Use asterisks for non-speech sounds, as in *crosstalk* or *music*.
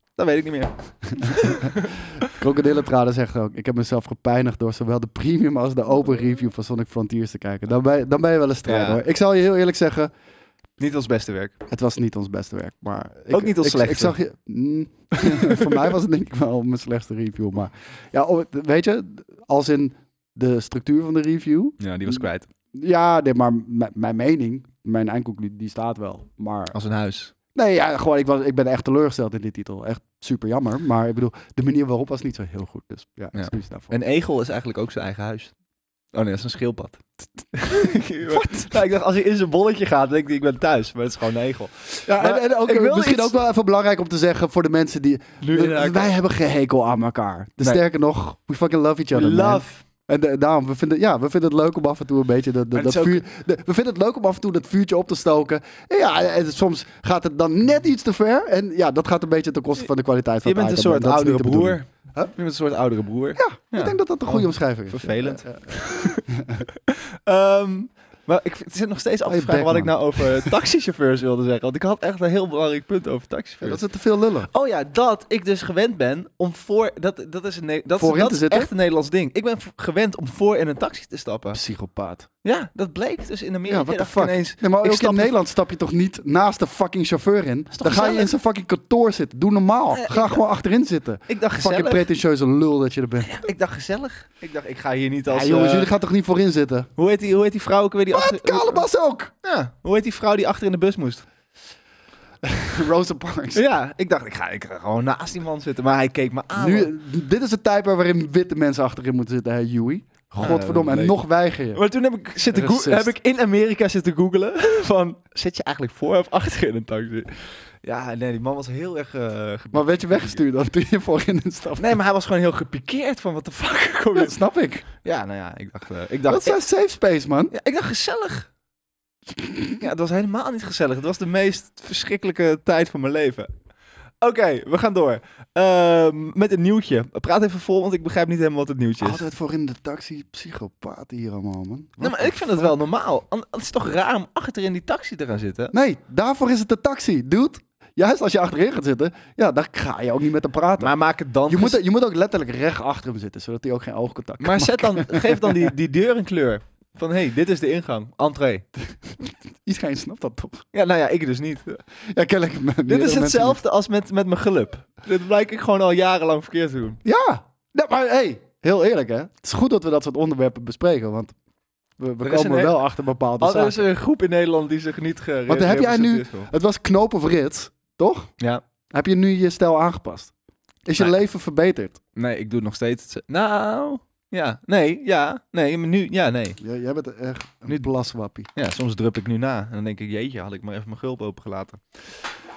dat weet ik niet meer. Krokodillentraden zegt ook, ik heb mezelf gepijnigd door zowel de premium als de open review van Sonic Frontiers te kijken. Dan ben je, dan ben je wel een strijder Ja. hoor. Ik zal je heel eerlijk zeggen, Niet ons beste werk. het was niet ons beste werk. Maar ik, Ook niet ons ik- slechtste. Ik zag je... Mm. *laughs* voor mij was het denk ik wel mijn slechtste review. Maar ja, oh, weet je, als in de structuur van de review. Ja, die was kwijt. Ja, nee, maar m- mijn mening, mijn eindconclusie, die staat wel. Maar Als een huis. nee, ja, gewoon, ik, was, ik ben echt teleurgesteld in dit titel. Echt super jammer. Maar ik bedoel, de manier waarop was niet zo heel goed. Dus ja, Ja. excuus daarvoor. Een egel is eigenlijk ook zijn eigen huis. Oh nee, dat is een schildpad. *laughs* Wat? ik dacht, als hij in zijn bolletje gaat, denk ik, ik ben thuis. Maar het is gewoon een egel. Ja, Maar en, en ook, eh, ik wil misschien iets- ook wel even belangrijk om te zeggen voor de mensen die... Nu wij hebben geen hekel aan elkaar. Dus Nee. Sterker nog, we fucking love each other, man. Love. En da- daarom, we vinden, ja, we vinden het leuk om af en toe een beetje dat, dat, Maar het dat is vuur... de- we vinden het leuk om af en toe dat vuurtje op te stoken. En ja, en soms gaat het dan net iets te ver. En ja, dat gaat een beetje ten koste van de kwaliteit van Je bent een het item. soort En dat is oudere niet de broer. bedoeling. Je bent een soort oudere broer. Oh, Ik denk dat dat een goede omschrijving is. Vervelend. Ja, ja, ja. Ehm, maar ik zit nog steeds af Oh, te je vragen bek, wat ik man. nou *laughs* over taxichauffeurs wilde zeggen. Want ik had echt een heel belangrijk punt over Ja, taxichauffeurs. dat ze te veel lullen. Oh ja, dat ik dus gewend ben om voor. Dat, dat is, een, Ne- dat, is- Voorin dat te is zitten? echt een Nederlands ding. Ik ben v- gewend om voor in een taxi te stappen. Psychopaat. Ja, dat bleek dus in Amerika. Ja, wat de dat ik fuck. Nou, ineens- Nee, maar ik ook stap in de- Nederland stap je toch niet naast de fucking chauffeur in? is toch Dan ga je gezellig? in zijn fucking kantoor zitten. Doe normaal. Eh, Ga gewoon achterin zitten. Ik dacht Fucking gezellig. pretentieuze lul dat je er bent. *laughs* Ja, ik dacht gezellig. Ik dacht, ik ga hier niet als. Ja, jongens, eh, jullie gaan toch niet voorin zitten? hoe, eh, heet die, hoe heet die vrouw ook weer die achter. Wat? Kalebas ook! Ja, hoe heet die vrouw die achter in de bus moest? *laughs* Rosa Parks. Ja, ik dacht, ik ga, ik ga gewoon naast die man zitten. Maar hij keek me Ah, aan. man. Nu, dit is het type waarin witte mensen achterin moeten zitten, hè, Joey? Godverdomme, en leuk. nog weiger je. Maar toen heb ik, zitten goo- Racist. heb ik in Amerika zitten googelen *laughs* van... Zit je eigenlijk voor of achter in een taxi? Ja, nee, die man was heel erg... eh, ge- Maar werd je weggestuurd dan toen je voor in een *laughs* staf? nee, maar hij was gewoon heel gepikeerd van... Wat de fuck kom dat je... snap ik. *laughs* Ja, nou ja, ik dacht... eh, ik Dat dacht is een safe space, man. Ja, ik dacht gezellig. Ja, het was helemaal niet gezellig. Het was de meest verschrikkelijke tijd van mijn leven. Oké, we gaan door. Ehm, met een nieuwtje. Praat even vol, want ik begrijp niet helemaal Oh, wat het nieuwtje is. Altijd voor in de taxi, psychopaat hier allemaal, man. Nou, Nee, maar ik vind het wel normaal. An- Het is toch raar om achter in die taxi te gaan zitten? Nee, daarvoor is het de taxi, dude. Juist als je achterin gaat zitten, ja, dan ga je ook niet met hem praten. Maar maak het dan... je, gez- *laughs* moet, je moet ook letterlijk recht achter hem zitten, zodat hij ook geen oogcontact Maar kan zet dan, geef dan die, die deur een kleur. Van, hé, hey, dit is de ingang. Entree. maken. Iedereen snapt dat toch? Ja, nou ja, ik dus niet. Ja, kennelijk. Dit is hetzelfde als met, met mijn geluk. Dit blijk ik gewoon al jarenlang verkeerd te doen. Ja, nee, maar hey, heel eerlijk hè. Het is goed dat we dat soort onderwerpen bespreken, want we, we Er is komen een he- wel achter bepaalde Al er zaken. is een groep in Nederland die zich niet gere- Want heb jij nu- gerepresenteerd voelt. Het was knoop of rits, toch? Ja. Heb je nu je stijl aangepast? Is je Nee. leven verbeterd? Nee, ik doe nog steeds hetze- Nou, ja. Nee, ja. Nee, maar nu... Ja, nee. J- jij bent echt een Nu- blaswappie. Ja, soms drup ik nu na. En dan denk ik, jeetje, had ik maar even mijn gulp opengelaten.